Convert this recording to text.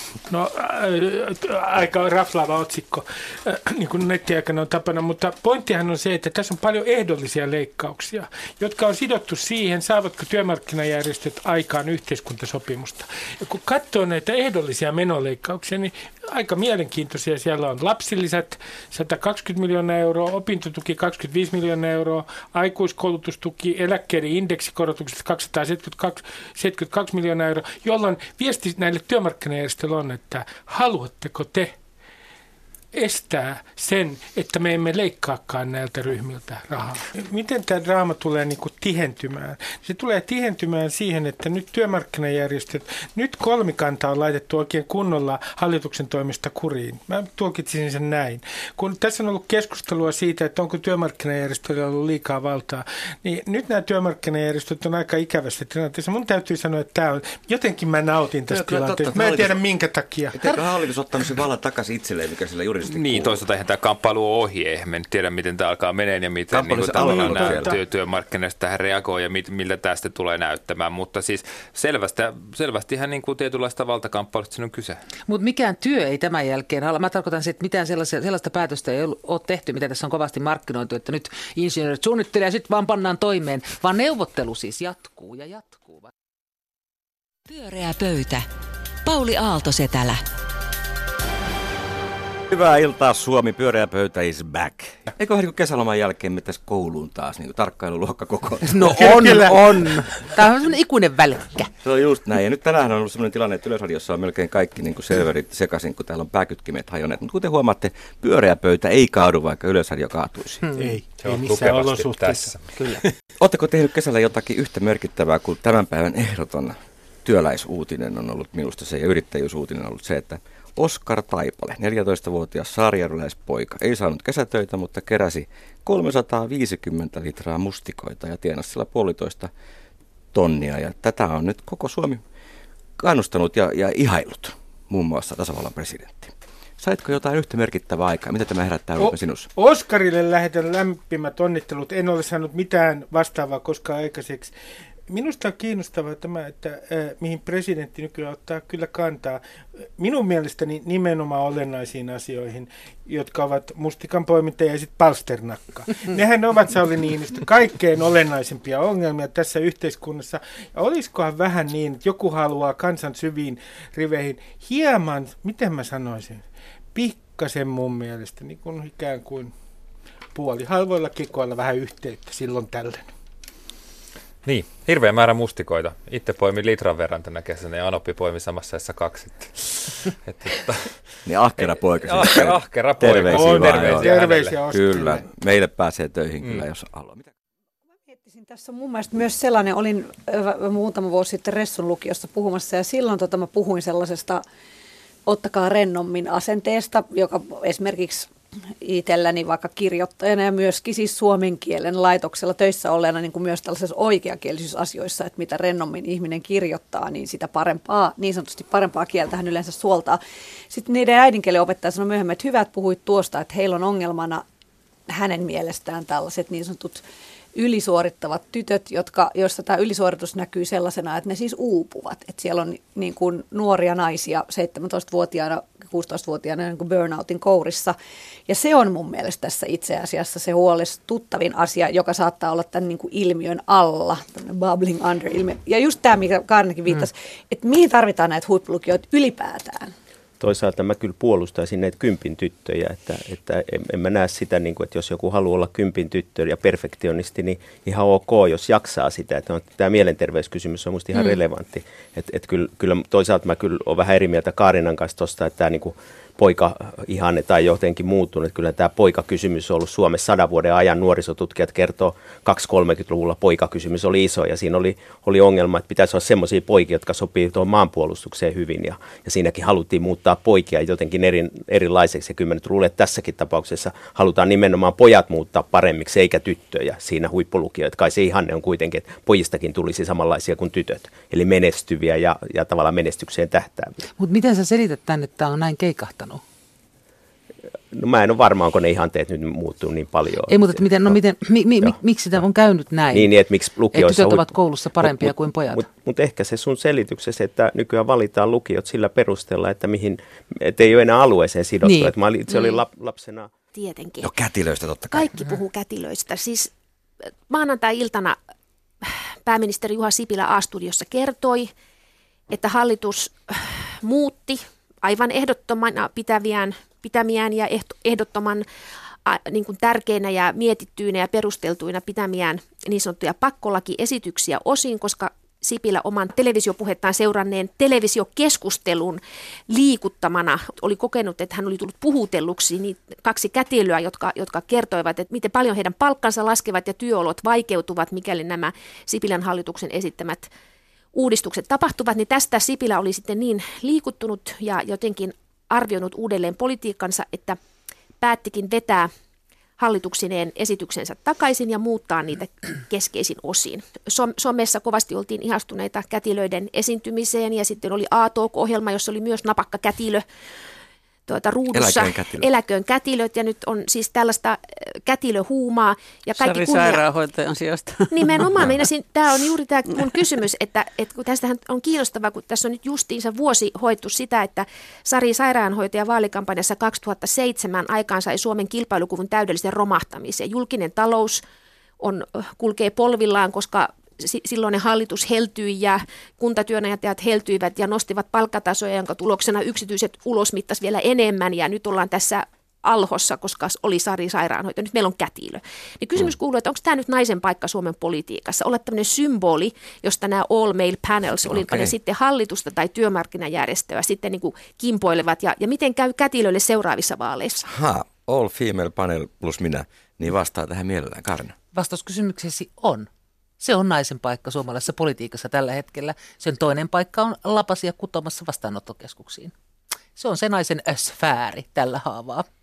No äh, aika raflaava otsikko, äh, niin kuin nettiaikana on tapana, mutta pointtihan on se, että tässä on paljon ehdollisia leikkauksia, jotka on sidottu siihen, saavatko työmarkkinajärjestöt aikaan yhteiskuntasopimusta. Ja kun katsoo näitä ehdollisia menoleikkauksia, niin aika mielenkiintoisia. Siellä on lapsilisät 120 miljoonaa euroa, opintotuki 25 miljoonaa euroa, aikuiskoulutustuki, eläkkeiden indeksikorotukset 272 72 miljoonaa euroa, jolloin viesti näille työmarkkinajärjestöille on, että haluatteko te estää sen, että me emme leikkaakaan näiltä ryhmiltä rahaa. Miten tämä draama tulee niin kuin tihentymään? Se tulee tihentymään siihen, että nyt työmarkkinajärjestöt, nyt kolmikanta on laitettu oikein kunnolla hallituksen toimesta kuriin. Mä tulkitsin sen näin. Kun tässä on ollut keskustelua siitä, että onko työmarkkinajärjestöillä ollut liikaa valtaa, niin nyt nämä työmarkkinajärjestöt on aika ikävässä tilanteessa. Mun täytyy sanoa, että tämä on, jotenkin mä nautin tästä tilanteesta. Mä en tiedä minkä takia. Eikö hallitus ottanut sen vallan takaisin itselleen, mikä sillä juuri taloudellisesti Niin, kuulu. toisaalta eihän tämä kamppailu ole ohi, eihän me nyt tiedä, miten tämä alkaa menee ja miten niin alkanut nämä työ, työmarkkinasta tähän reagoi ja mit, miltä tästä tulee näyttämään. Mutta siis selvästi, selvästihän niin kuin tietynlaista valtakamppailua siinä on kyse. Mutta mikään työ ei tämän jälkeen ala. Mä tarkoitan, että mitään sellaista, sellaista päätöstä ei ole tehty, mitä tässä on kovasti markkinoitu, että nyt insinöörit suunnittelee ja sitten vaan pannaan toimeen, vaan neuvottelu siis jatkuu ja jatkuu. Pyöreä pöytä. Pauli Aalto-Setälä. Hyvää iltaa Suomi, pyöreä pöytä is back. Eikö niin kesäloman jälkeen mentäisi kouluun taas, niin tarkkailuluokka koko. No on, on. Tämä on semmoinen ikuinen välkkä. Se on just näin. Ja nyt tänään on ollut sellainen tilanne, että Yleisradiossa on melkein kaikki niin kuin serverit sekaisin, kun täällä on pääkytkimet hajonneet. Mutta kuten huomaatte, pyöreä pöytä ei kaadu, vaikka Yleisradio kaatuisi. Ei, ei on missään tukevasti olosuhteissa. Kyllä. Oletteko tehnyt kesällä jotakin yhtä merkittävää kuin tämän päivän ehdoton työläisuutinen on ollut minusta se ja yrittäjyysuutinen on ollut se, että Oskar Taipale, 14-vuotias saarjärveläispoika, ei saanut kesätöitä, mutta keräsi 350 litraa mustikoita ja tienasi sillä puolitoista tonnia. Ja tätä on nyt koko Suomi kannustanut ja, ja ihailut, muun muassa tasavallan presidentti. Saitko jotain yhtä merkittävää aikaa? Mitä tämä herättää o- sinussa? Oskarille lähetän lämpimät onnittelut. En ole saanut mitään vastaavaa koskaan aikaiseksi. Minusta on kiinnostavaa tämä, että äh, mihin presidentti nykyään ottaa kyllä kantaa. Minun mielestäni nimenomaan olennaisiin asioihin, jotka ovat mustikan poiminta ja sitten palsternakka. Nehän ovat Sauli Niinistö kaikkein olennaisempia ongelmia tässä yhteiskunnassa. Ja olisikohan vähän niin, että joku haluaa kansan syviin riveihin hieman, miten mä sanoisin, pikkasen mun mielestä, niin kuin ikään kuin puoli halvoilla kikoilla vähän yhteyttä silloin tällöin. Niin, hirveä määrä mustikoita. Itse poimin litran verran tänä kesänä ja Anoppi poimi samassa ajassa kaksi. Että, että, Niin ahkera poika. siis. ahkera, ahkera poika. Terveisiä On, vaan, terveisiä hänelle. Terveisiä. Kyllä, meille pääsee töihin Mm. kyllä, jos haluaa. Mitä? Miettisin, Tässä on mun mielestä myös sellainen, olin muutama vuosi sitten Ressun lukiossa puhumassa ja silloin tota, mä puhuin sellaisesta ottakaa rennommin asenteesta, joka esimerkiksi itselläni vaikka kirjoittajana ja myöskin siis suomen kielen laitoksella töissä olleena niin kuin myös tällaisissa oikeakielisyysasioissa, että mitä rennommin ihminen kirjoittaa, niin sitä parempaa, niin sanotusti parempaa kieltä hän yleensä suoltaa. Sitten niiden äidinkielen opettaja sanoi myöhemmin, että hyvä, että puhuit tuosta, että heillä on ongelmana hänen mielestään tällaiset niin sanotut ylisuorittavat tytöt, jotka, joissa tämä ylisuoritus näkyy sellaisena, että ne siis uupuvat. Että siellä on niin kuin nuoria naisia 17-vuotiaana, 16-vuotiaana niin kuin burnoutin kourissa. Ja se on mun mielestä tässä itse asiassa se huolestuttavin asia, joka saattaa olla tämän niin kuin ilmiön alla, bubbling under ilmiö. Ja just tämä, mikä Kaarnakin viittasi, mm. että mihin tarvitaan näitä huippulukijoita ylipäätään. Toisaalta mä kyllä puolustaisin näitä kympin tyttöjä, että, että en, en mä näe sitä, niin kuin, että jos joku haluaa olla kympin tyttö ja perfektionisti, niin ihan ok, jos jaksaa sitä. Että on, tämä mielenterveyskysymys on musta ihan mm. relevantti. Et, et kyllä, kyllä toisaalta mä kyllä olen vähän eri mieltä Kaarinan kanssa tuosta, että tämä niin kuin poika ihanne tai jotenkin muuttunut. Että Kyllä tämä poikakysymys on ollut Suomessa sadan vuoden ajan. Nuorisotutkijat kertoo 230-luvulla poikakysymys oli iso ja siinä oli, oli ongelma, että pitäisi olla semmoisia poikia, jotka sopii tuohon maanpuolustukseen hyvin. Ja, ja siinäkin haluttiin muuttaa poikia jotenkin eri, erilaiseksi. Ja nyt luulen, että tässäkin tapauksessa halutaan nimenomaan pojat muuttaa paremmiksi eikä tyttöjä siinä huippulukijoita. Kai se ihanne on kuitenkin, että pojistakin tulisi samanlaisia kuin tytöt. Eli menestyviä ja, ja tavallaan menestykseen tähtääviä. Mutta miten sä selität tänne, että tämä on näin keikahtanut? No mä en ole varma, onko ne ihanteet nyt muuttunut niin paljon. Ei, mutta että miten, no miten, mi, mi, mi, miksi tämä on käynyt näin? Niin, niin että miksi että lukioissa... tytöt huip- ovat koulussa parempia mut, kuin pojat. Mutta mut ehkä se sun selityksessä, että nykyään valitaan lukiot sillä perusteella, että mihin, et ei ole enää alueeseen sidottu. Niin. Niin. Että mä olin, itse olin Mm. lap, lapsena... Tietenkin. No kätilöistä totta kai. Kaikki puhuu kätilöistä. Siis maanantai-iltana pääministeri Juha Sipilä A-studiossa kertoi, että hallitus muutti aivan ehdottomana pitäviään, pitämiään ja ehdottoman niin kuin tärkeinä ja mietittyinä ja perusteltuina pitämiään niin sanottuja pakkolakiesityksiä osin, koska Sipilä oman televisiopuhettaan seuranneen televisiokeskustelun liikuttamana oli kokenut, että hän oli tullut puhutelluksi niin kaksi kätilöä, jotka, jotka kertoivat, että miten paljon heidän palkkansa laskevat ja työolot vaikeutuvat, mikäli nämä Sipilän hallituksen esittämät uudistukset tapahtuvat, niin tästä Sipilä oli sitten niin liikuttunut ja jotenkin arvioinut uudelleen politiikkansa, että päättikin vetää hallituksineen esityksensä takaisin ja muuttaa niitä keskeisin. Som- somessa kovasti oltiin ihastuneita kätilöiden esiintymiseen ja sitten oli A-Talk-ohjelma, jossa oli myös napakka kätilö tuota, ruudussa Eläköön kätilöt. eläköön kätilöt ja nyt on siis tällaista äh, kätilöhuumaa. Ja kaikki Sari kunnia- sairaanhoitajan sijasta. Nimenomaan, meinasin, tämä on juuri tämä mun kysymys, että, että kun tästähän on kiinnostavaa, kun tässä on nyt justiinsa vuosi hoettu sitä, että Sari sairaanhoitaja vaalikampanjassa 2007 aikaan sai Suomen kilpailukuvun täydellisen romahtamisen. Julkinen talous on, kulkee polvillaan, koska silloinen hallitus heltyi ja kuntatyönantajat heltyivät ja nostivat palkkatasoja, jonka tuloksena yksityiset ulosmittas vielä enemmän ja nyt ollaan tässä alhossa, koska oli Sari sairaanhoitaja. Nyt meillä on kätilö. Niin kysymys kuuluu, että onko tämä nyt naisen paikka Suomen politiikassa? Olla tämmöinen symboli, josta nämä all male panels, olipa Okei. ne sitten hallitusta tai työmarkkinajärjestöä, sitten niin kuin kimpoilevat. Ja, ja miten käy kätilöille seuraavissa vaaleissa? Ha, all female panel plus minä, niin vastaa tähän mielellään Karina. Vastaus kysymyksesi on. Se on naisen paikka suomalaisessa politiikassa tällä hetkellä. Sen toinen paikka on lapasia kutomassa vastaanottokeskuksiin. Se on se naisen äh, sfääri tällä haavaa.